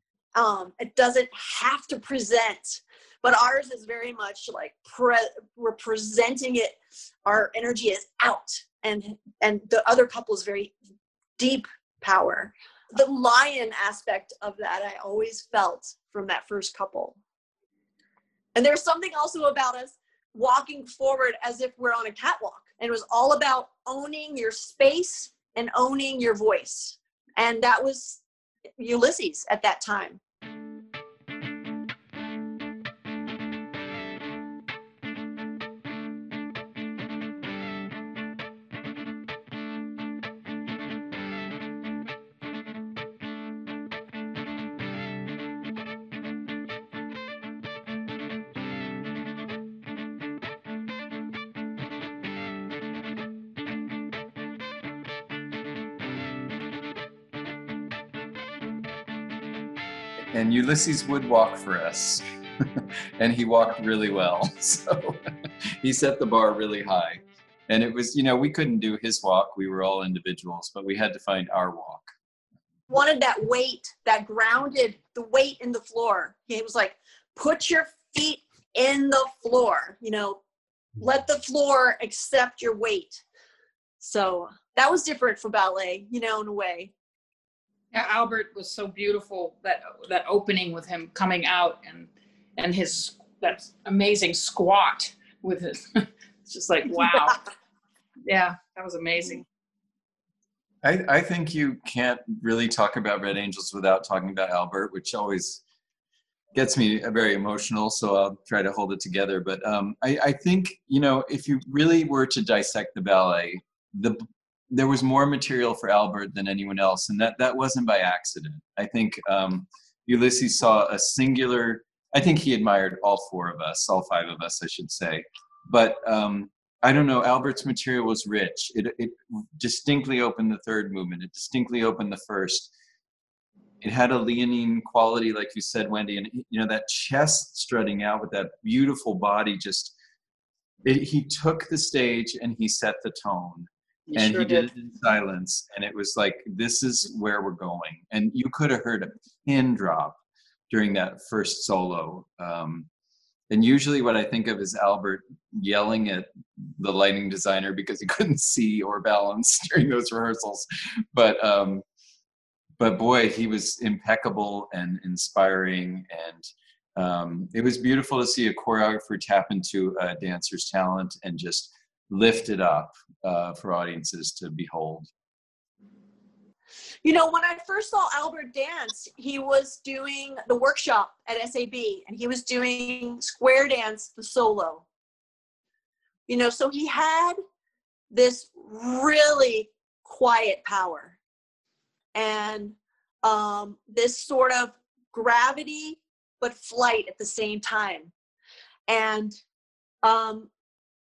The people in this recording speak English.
um, it doesn't have to present but ours is very much like pre- we're presenting it our energy is out and and the other couple is very deep power the lion aspect of that I always felt from that first couple. And there's something also about us walking forward as if we're on a catwalk. And it was all about owning your space and owning your voice. And that was Ulysses at that time. And Ulysses would walk for us, and he walked really well. So he set the bar really high. And it was, you know, we couldn't do his walk. We were all individuals, but we had to find our walk. Wanted that weight, that grounded, the weight in the floor. He was like, put your feet in the floor, you know, let the floor accept your weight. So that was different for ballet, you know, in a way. Yeah, Albert was so beautiful that that opening with him coming out and and his that amazing squat with his it's just like wow. yeah, that was amazing. I, I think you can't really talk about Red Angels without talking about Albert, which always gets me very emotional. So I'll try to hold it together. But um, I, I think you know if you really were to dissect the ballet, the there was more material for Albert than anyone else, and that that wasn't by accident. I think um, Ulysses saw a singular. I think he admired all four of us, all five of us, I should say. But um, I don't know. Albert's material was rich. It it distinctly opened the third movement. It distinctly opened the first. It had a leonine quality, like you said, Wendy, and you know that chest strutting out with that beautiful body. Just it, he took the stage and he set the tone He and sure he did it in silence and it was like this is where we're going. And you could have heard a pin drop during that first solo um, and usually what i think of is albert yelling at the lighting designer because he couldn't see or balance during those rehearsals. But um, but boy he was impeccable and inspiring and um, it was beautiful to see a choreographer tap into a dancer's talent and just lift it up uh, for audiences to behold. You know, when I first saw Albert dance, he was doing the workshop at SAB and he was doing square dance, the solo. You know, so he had this really quiet power and um, this sort of gravity but flight at the same time. And um,